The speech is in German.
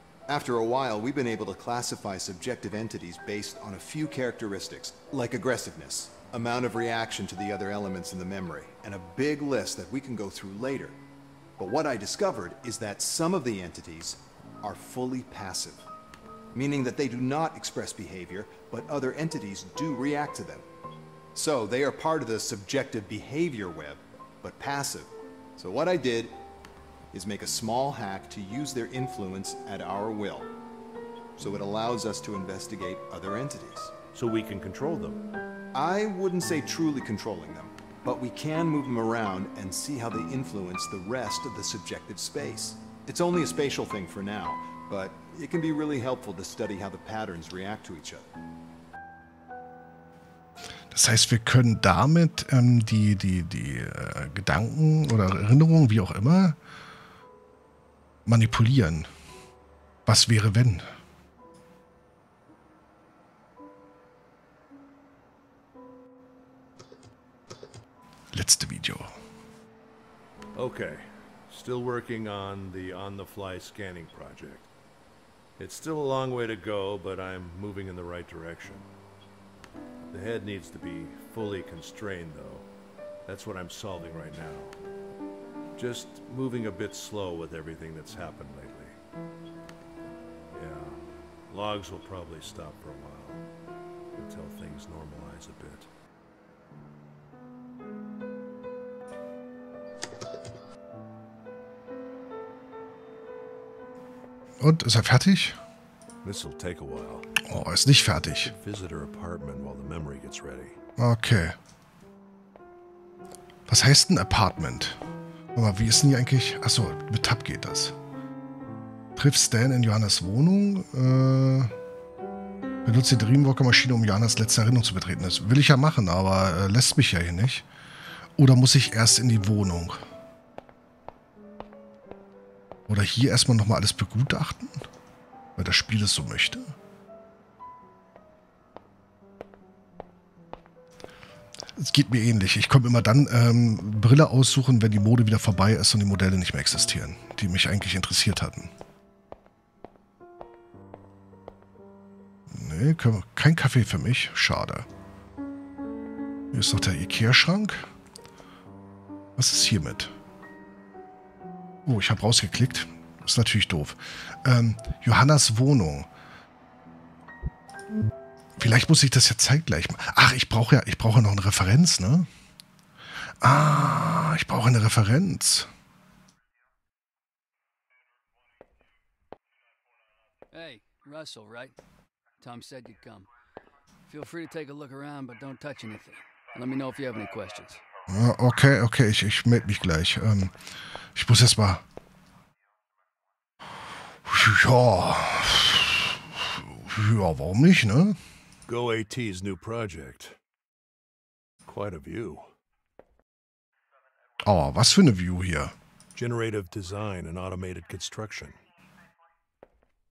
After a while, we've been able to classify subjective entities based on a few characteristics, like aggressiveness, amount of reaction to the other elements in the memory, and a big list that we can go through later. But what I discovered is that some of the entities are fully passive, meaning that they do not express behavior, but other entities do react to them. So they are part of the subjective behavior web, but passive. So what I did is make a small hack to use their influence at our will. So it allows us to investigate other entities. So we can control them. I wouldn't say truly controlling them, but we can move them around and see how they influence the rest of the subjective space. It's only a spatial thing for now, but it can be really helpful to study how the patterns react to each other. Das heißt, wir können damit ähm, die, die, die äh, Gedanken oder Erinnerungen, wie auch immer, manipulieren. Was wäre, wenn? Letzte Video. Okay, still working on the on-the-fly scanning project. It's still a long way to go, but I'm moving in the right direction. The head needs to be fully constrained, though. That's what I'm solving right now. Just moving a bit slow with everything that's happened lately. Yeah, logs will probably stop for a while until things normalize a bit. Und, ist er fertig? Oh, er ist nicht fertig. Okay. Was heißt ein Apartment? Aber wie ist denn hier eigentlich? Achso, mit Tab geht das. Triff Stan in Johannas Wohnung. Äh, benutze die Dreamwalker-Maschine, um Johannas letzte Erinnerung zu betreten. Das will ich ja machen, aber äh, lässt mich ja hier nicht. Oder muss ich erst in die Wohnung? Oder hier erstmal nochmal alles begutachten? Weil das Spiel es so möchte? Es geht mir ähnlich. Ich komme immer dann ähm, Brille aussuchen, wenn die Mode wieder vorbei ist und die Modelle nicht mehr existieren, die mich eigentlich interessiert hatten. Nee, kein Kaffee für mich. Schade. Hier ist noch der Ikea-Schrank. Was ist hiermit? Oh, ich habe rausgeklickt. Ist natürlich doof. Ähm, Johannas Wohnung. Vielleicht muss ich das ja zeitgleich machen. Ach, ich brauche ja, ich brauche noch eine Referenz, ne? Ah, ich brauche eine Referenz. Hey, Russell, right? Tom said you'd come. Feel free to take a look around, but don't touch anything. Let me know if you have any questions. Okay, okay, ich, ich melde mich gleich. Ähm, ich muss erst mal. Ja. Ja, warum nicht, ne? Go AT's new project. Quite a view. Oh, was für eine View hier. Generative design and automated construction.